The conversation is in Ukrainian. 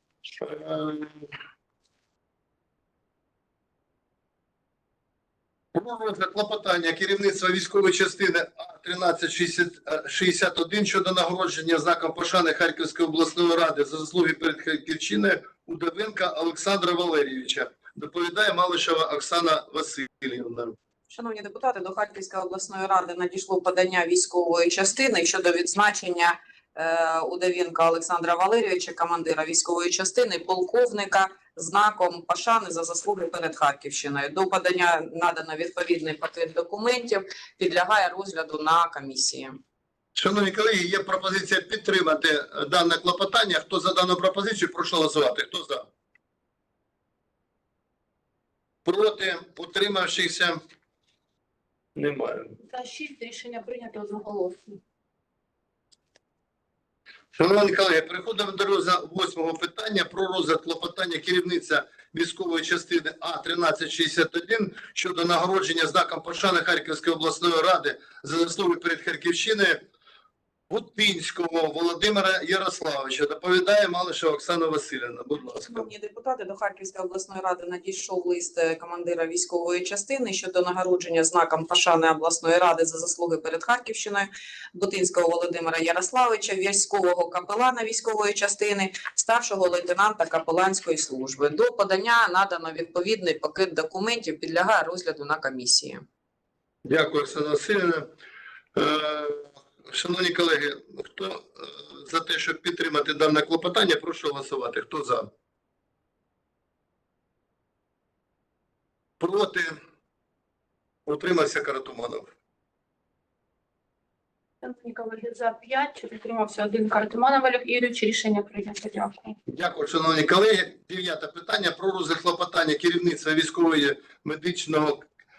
Е, Про розгляд клопотання керівництва військової частини А-1361 щодо нагородження знаком пошани Харківської обласної ради за заслуги перед Харківщиною Удовенка Олександра Валерійовича. Доповідає Малишева Оксана Васильівна. Шановні депутати, до Харківської обласної ради надійшло подання військової частини щодо відзначення е, Удовенка Олександра Валерійовича, командира військової частини, полковника знаком пошани за заслуги перед Харківщиною. До подання надано відповідний пакет документів, підлягає розгляду на комісії. Шановні колеги, є пропозиція підтримати дане клопотання. Хто за дану пропозицію, прошу голосувати. Хто за? Проти, утримавшихся? Немає. За 6 рішення прийнято одноголосно. Шановні колеги, переходимо до восьмого питання про розгляд клопотання керівниця військової частини А-1361 щодо нагородження знаком пошани Харківської обласної ради за заслуги перед Харківщиною Бутинського Володимира Ярославовича. Доповідає Малишева Оксана Васильівна. Будь ласка. Шановні депутати, до Харківської обласної ради надійшов лист е, командира військової частини щодо нагородження знаком пошани обласної ради за заслуги перед Харківщиною Бутинського Володимира Ярославича, військового капелана військової частини, старшого лейтенанта капеланської служби. До подання надано відповідний пакет документів, підлягає розгляду на комісії. Дякую, Оксана Васильівна. Шановні колеги, хто е, за те, щоб підтримати дане клопотання, прошу голосувати. Хто за? Проти? Утримався Каратуманов. Шановні колеги, за 5, утримався один Картеманов Олег Юрійович. Рішення прийнято. Дякую. Дякую, шановні колеги. Дев'яте питання про розгляд клопотання керівництва військової медичного